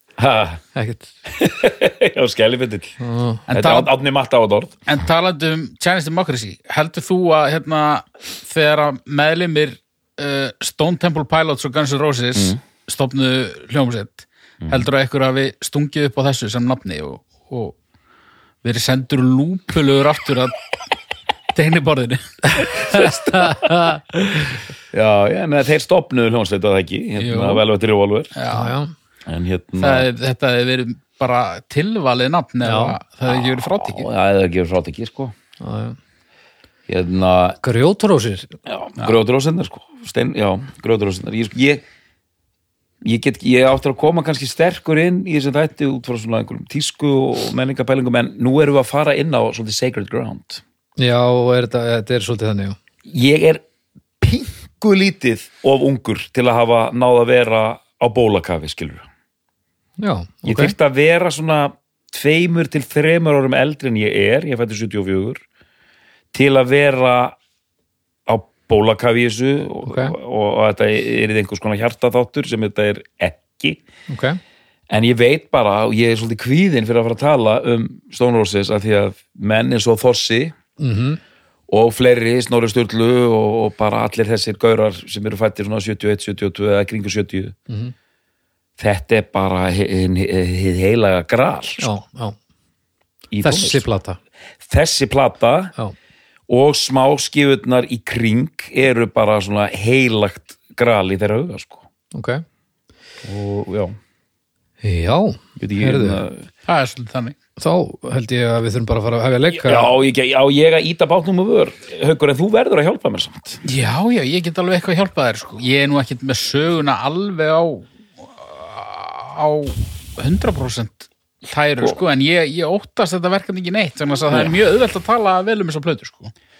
Ha, ekkert já, skælifettill En þetta tala- er átni matta á orð En talandi um Chinese Democracy, heldur þú að hérna, þegar að meðlimir uh, Stone Temple Pilots og Guns N' Roses mm. stopnu hljómsett, heldur að ykkur hafi stungið upp á þessu sem nafni og, og verið sendur lúpulögur aftur að tegniborðinu. já, já, en þeir stopnuðu hljónsleita það ekki hérna, Jú. velvættir í volver já, já, en hérna Það er- Þetta hefur verið bara tilvalið nafn eða það hefur ekki verið Já, frátekið. það er ekki frátt ekki, sko. já, já. Hérna, grjótrósir grjóðrósennar, sko. Stein, já, grjóðrósennar. Ég, sko, ég, ég get, ég áttur að koma kannski sterkur inn í þessum þætti út frá svona einhverjum tísku og menningapælingum, en nú erum við að fara inn á svolítið sacred ground. já, og er þetta, þetta er svolítið þannig já. Ég er pingu lítið of ungur til að hafa náð að vera á bólakafi, skilur við. já, Ég ok, okay. að vera svona tveimur til þremur árum eldri en ég er, ég fætti 74, til að vera á bólakafi í þessu og, Ok. og, og þetta er einhvers konar hjartaþáttur sem þetta er ekki. ok En ég veit bara, og ég er svolítið kvíðinn fyrir að fara að tala um Stone Roses af því að menn eins og Þossi Mhm. og fleiri, Snorri Sturlu og, og bara allir þessir gaurar sem eru fættir svona 71, 72 eða kringu 70 Mhm. þetta er bara hin- hin- hið heilaga gral sko, já, já, í þessi tónlist. plata þessi plata já, og smá skifurnar í kring eru bara svona heilagt gral í þeirra huga sko. ok og já, já, ég veit ekki Heyrðu. hérna- Það er svolítið þannig. þá held ég að við þurfum bara að fara að hefja að leika já, ég, já, ég að íta bátnum og vör haukur en þú verður að hjálpa mér samt Já, já, ég get alveg eitthvað hjálpað þér sko. Ég er nú ekkert með söguna alveg á á 100% hlæru sko, en ég, ég óttast þetta verkefni ekki neitt, þannig að það er mjög auðvelt að tala vel um þessa plötu sko.